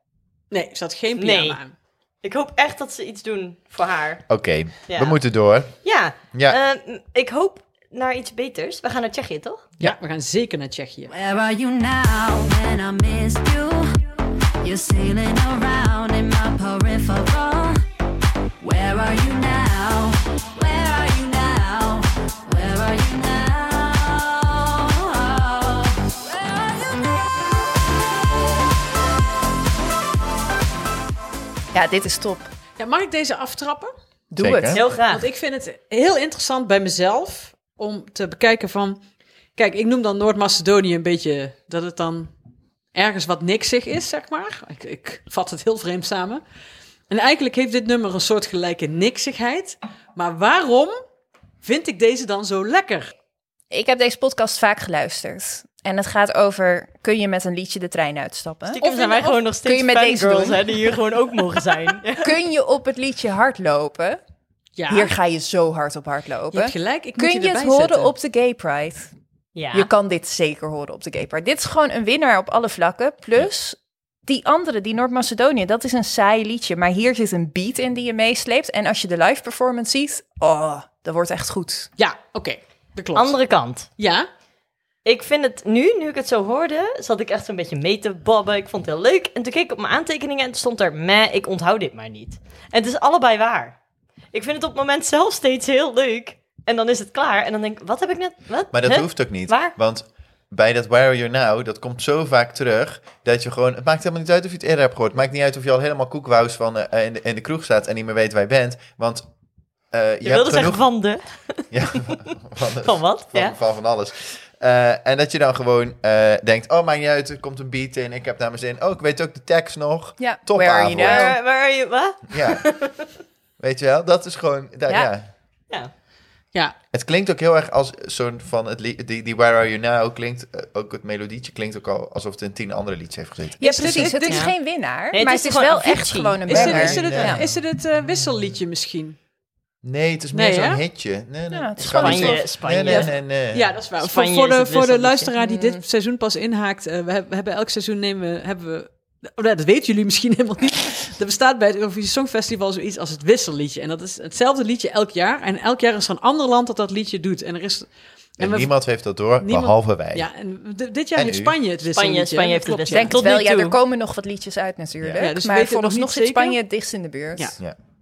Nee, er zat geen pyjama Nee. aan. Ik hoop echt dat ze iets doen voor haar. Oké, Ja. we moeten door. Ja, Ja. ehm, ik hoop naar iets beters. We gaan naar Tsjechië, toch? Ja, we gaan zeker naar Tsjechië. Where are you now when I miss you? You're sailing around in my peripheral. Where are you now? Where are you now? Where are you now? Where are you now? ja, dit is top. Ja, mag ik deze aftrappen? Doe Zeker. het. Heel graag. Want ik vind het heel interessant bij mezelf om te bekijken van... Kijk, ik noem dan Noord-Macedonië een beetje dat het dan ergens wat niksig is, zeg maar. Ik, ik vat het heel vreemd samen. En eigenlijk heeft dit nummer een soort gelijke niksigheid. Maar waarom vind ik deze dan zo lekker? Ik heb deze podcast vaak geluisterd. En het gaat over, kun je met een liedje de trein uitstappen? Stiekem Of zijn in- wij of gewoon nog kun steeds je met deze fangirls, doen? hè, die hier gewoon ook mogen zijn. Kun je op het liedje hardlopen? Ja, Hier ga je zo hard op je hebt hardlopen. gelijk. Ik moet Kun je erbij het horen zetten. op de Gay Pride? ja. Je kan dit zeker horen op de Gay Pride. Dit is gewoon een winnaar op alle vlakken. Plus die andere, die Noord-Macedonië, dat is een saai liedje. Maar hier zit een beat in die je meesleept. En als je de live performance ziet, oh, dat wordt echt goed. Ja, oké. Dat klopt. Andere kant. Ja, Ik vind het nu, nu ik het zo hoorde, zat ik echt zo'n beetje mee te babben. Ik vond het heel leuk. En toen keek ik op mijn aantekeningen en toen stond er, meh, ik onthoud dit maar niet. En het is allebei waar. Ik vind het op het moment zelf steeds heel leuk. En dan is het klaar. En dan denk ik, wat heb ik net? Wat? Maar dat Huh? hoeft ook niet. Waar? Want bij dat Where Are You Now, dat komt zo vaak terug dat je gewoon... Het maakt helemaal niet uit of je het eerder hebt gehoord. Het maakt niet uit of je al helemaal koekwous van eh, in, de, in de kroeg staat en niet meer weet waar je bent. Want eh, je, Je hebt wilde genoeg... zeggen van de, Ja, van, van wat? van, ja. van, van alles. Eh, en dat je dan gewoon eh, denkt, oh, maakt niet uit, er komt een beat in, ik heb daar mijn zin. Oh, ik weet ook de tekst nog. Ja, Top Where Are You avond. Now? Waar, waar are you- wat? Ja. weet je wel, dat is gewoon... daar- Ja. ja. Ja. ja. Het klinkt ook heel erg als zo'n van het lied, die, die Where Are You Now klinkt, eh, ook het melodietje klinkt ook al alsof het in tien andere liedjes heeft gezeten. Ja, Is dit- precies. is Het dit- is ja. geen winnaar, het maar is het is gewoon wel Avicii. echt gewoon een Is dit, winnaar. is dit, het, Ja. is dit het eh, wisselliedje misschien? Nee, het is meer Nee, zo'n hè? hitje. Nee, nee. Ja, het is Ik kan niet Spanje, zo- Spanje. Nee, nee, nee. nee. Ja, dat is Mm. waar. Spanje voor voor is de, het voor de wisselliedje. luisteraar die dit seizoen pas inhaakt, eh, we, hebben, we hebben elk seizoen nemen, we- hebben we. Oh, nou, dat weten jullie misschien helemaal niet. Er bestaat bij het Eurovisie Songfestival zoiets als het wisselliedje. En dat is hetzelfde liedje elk jaar. En elk jaar is er een ander land dat dat liedje doet. En er is. En we- niemand heeft dat door, Niemand- behalve wij. Ja, en d- dit jaar En heeft u? Spanje het wisselliedje. Spanje hè? heeft Dat het klopt, Denk Tot het wel. nu Ja, toe. er komen nog wat liedjes uit Ja, natuurlijk. dus we weten maar het nog vooralsnog niet zit zeker. Spanje het dichtst in de buurt. Ja. Ja. ja.